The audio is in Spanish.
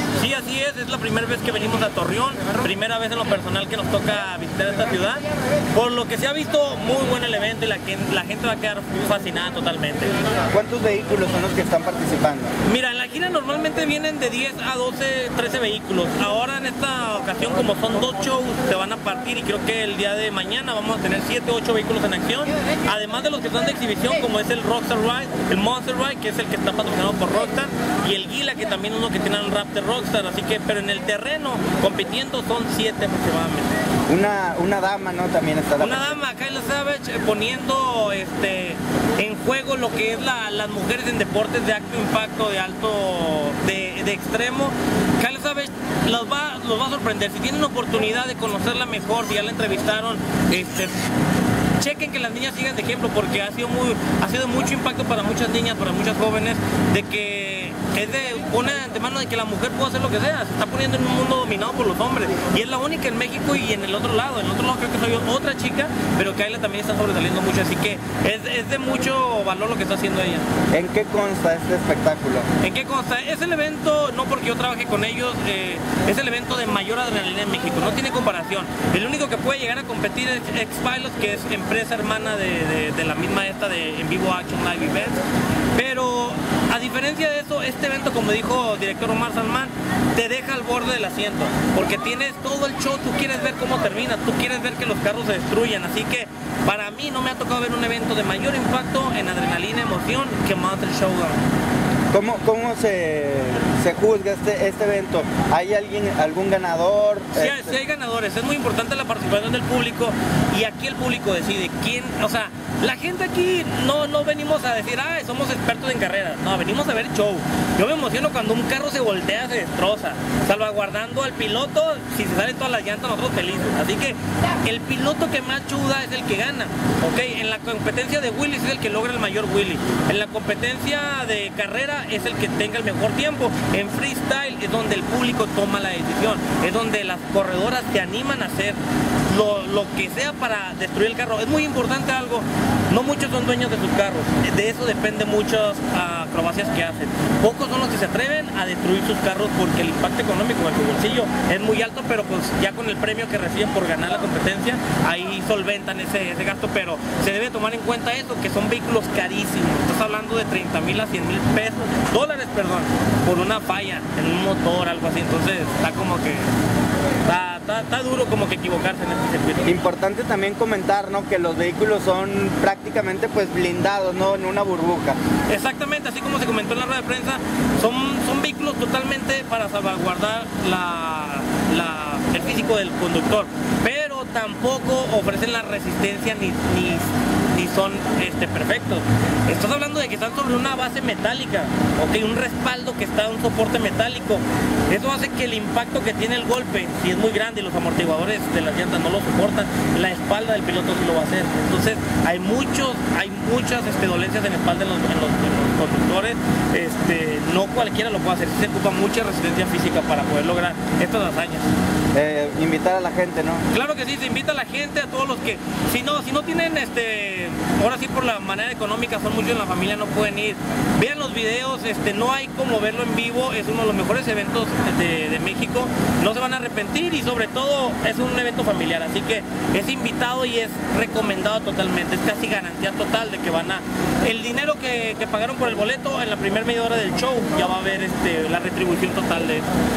Sí, así es, es la primera vez que venimos a Torreón, primera vez en lo personal que nos toca visitar esta ciudad, por lo que se ha visto muy bueno el evento y la, la gente va a quedar fascinada totalmente. ¿Cuántos vehículos son los que están participando? Mira, en la gira normalmente vienen de 10 a 12, 13 vehículos, ahora en esta ocasión como son dos shows se van a partir y creo que el día de mañana vamos a tener 7, 8 vehículos en acción, además de los que están de exhibición como es el Rockstar Ride, el Monster Ride, que es el que está patrocinado por Rockstar, y el Gila, que también es uno que tiene el Raptor Rockstar, así que, pero en el terreno, compitiendo, son siete aproximadamente. Una, una dama, ¿no? También está Una dama, Kyla Savage, eh, poniendo este, en juego lo que es las mujeres en deportes de alto impacto, de alto, de, de extremo. Kyla Savage los va, los va a sorprender. Si tienen oportunidad de conocerla mejor, si ya la entrevistaron, este, chequen que las niñas sigan de ejemplo porque ha sido muy ha sido mucho impacto para muchas niñas, para muchas jóvenes de que es de pone de mano de que la mujer puede hacer lo que sea, se está poniendo en un mundo dominado por los hombres y es la única en México y en el otro lado, en el otro lado creo que soy otra chica, pero que ella también está sobresaliendo mucho, así que es, de mucho valor lo que está haciendo ella. ¿En qué consta este espectáculo? ¿En qué consta? Es el evento, no porque yo trabaje con ellos, eh, es el evento de mayor adrenalina en México, no tiene comparación. El único que puede llegar a competir es X-Pilots, que es empresa hermana de, de la misma esta de En Vivo Action Live Events, pero a diferencia de eso, este evento, como dijo el director Omar Salman, te deja al borde del asiento, porque tienes todo el show, tú quieres ver cómo termina, tú quieres ver que los carros se destruyen, así que para mí no me ha tocado ver un evento de mayor impacto en adrenalina, emoción que Monster Showdown. ¿Cómo, cómo se, se, juzga este, este evento? ¿Hay alguien, algún ganador? Sí, sí, hay ganadores. Es muy importante la participación del público y aquí el público decide quién, o sea, la gente aquí no, no venimos a decir, ah, somos expertos en carreras. No, venimos a ver show. Yo me emociono cuando un carro se voltea, se destroza, salvaguardando al piloto. Si se salen todas las llantas, nosotros felices. Así que el piloto que más chuda es el que gana. Ok, en la competencia de Willy es el que logra el mayor Willy. En la competencia de carrera es el que tenga el mejor tiempo. En freestyle es donde el público toma la decisión, es donde las corredoras te animan a hacer lo, que sea para destruir el carro. Es muy importante algo, no muchos son dueños de sus carros, de eso depende muchas acrobacias que hacen. Pocos son los que se atreven a destruir sus carros porque el impacto económico en su bolsillo es muy alto, pero pues ya con el premio que reciben por ganar la competencia, ahí solventan ese, ese gasto, pero se debe tomar en cuenta eso, que son vehículos carísimos. Estás hablando de 30 mil a 100 mil pesos, dólares, perdón, por una falla en un motor, algo así. Entonces está como que está, duro como que equivocarse en este circuito. Importante también comentar, ¿no? Que los vehículos son prácticamente pues blindados, ¿no? En una burbuja. Exactamente, así como se comentó en la rueda de prensa, son, son vehículos totalmente para salvaguardar el físico del conductor, pero tampoco ofrecen la resistencia ni, ni son este, perfectos. Estás hablando de que están sobre una base metálica, ok, un respaldo que está un soporte metálico. Eso hace que el impacto que tiene el golpe, si es muy grande y los amortiguadores de las llantas no lo soportan, la espalda del piloto sí lo va a hacer. Entonces hay muchos, hay muchas este, dolencias en la espalda en los, conductores. Este, no cualquiera lo puede hacer, se ocupa mucha resistencia física para poder lograr estas hazañas. Eh, invitar a la gente, ¿no? Claro que sí, se invita a la gente, a todos los que, si no, si no tienen este ahora sí por la manera económica son muchos en la familia, no pueden ir. Vean los videos, este, no hay como verlo en vivo, es uno de los mejores eventos de, México, no se van a arrepentir y sobre todo es un evento familiar, así que es invitado y es recomendado totalmente, es casi garantía total de que van a... El dinero que, pagaron por el boleto en la primera media hora del show ya va a haber este, la retribución total de